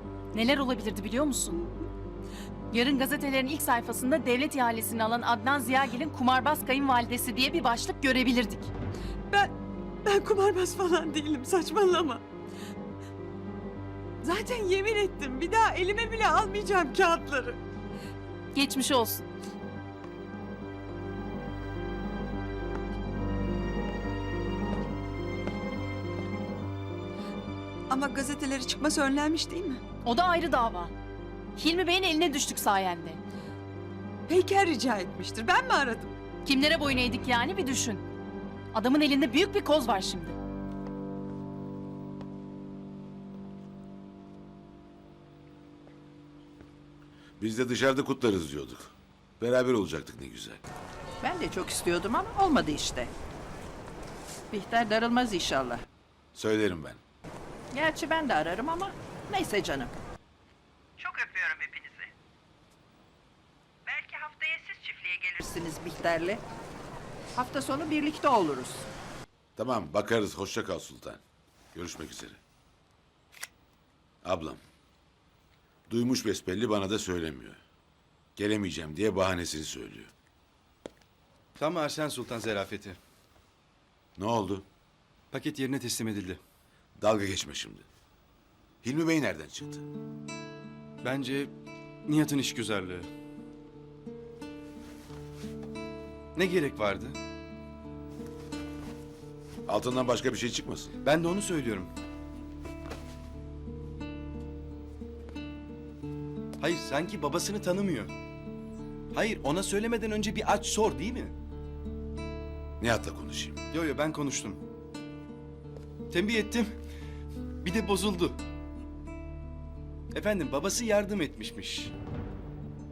neler olabilirdi biliyor musun? Yarın gazetelerin ilk sayfasında devlet ihalesini alan Adnan Ziyagil'in kumarbaz kayınvalidesi diye bir başlık görebilirdik. Ben, ben kumarbaz falan değilim, saçmalama. Zaten yemin ettim, bir daha elime bile almayacağım kağıtları. Geçmiş olsun. Ama gazeteleri çıkması önlenmiş değil mi? O da ayrı dava. Hilmi Bey'in eline düştük sayende. Peyker rica etmiştir, ben mi aradım? Kimlere boyun eğdik yani bir düşün. Adamın elinde büyük bir koz var şimdi. Biz de dışarıda kutlarız diyorduk. Beraber olacaktık ne güzel. Ben de çok istiyordum ama olmadı işte. Bihter darılmaz inşallah. Söylerim ben. Gerçi ben de ararım ama neyse canım. Çok öpüyorum hepinizi. Belki haftaya siz çiftliğe gelirsiniz Bihter'le. Hafta sonu birlikte oluruz. Tamam bakarız. Hoşça kal Sultan. Görüşmek üzere. Ablam. Duymuş besbelli bana da söylemiyor. Gelemeyeceğim diye bahanesini söylüyor. Tam Arsen Sultan zerafeti. Ne oldu? Paket yerine teslim edildi. Dalga geçme şimdi. Hilmi Bey nereden çıktı? Bence Nihat'ın işgüzarlığı. Ne gerek vardı? Altından başka bir şey çıkmasın. Ben de onu söylüyorum. Hayır sanki babasını tanımıyor. Hayır ona söylemeden önce bir aç sor değil mi? Nihat'la konuşayım. Yo yo ben konuştum. Tembih ettim. Bir de bozuldu. Efendim babası yardım etmişmiş.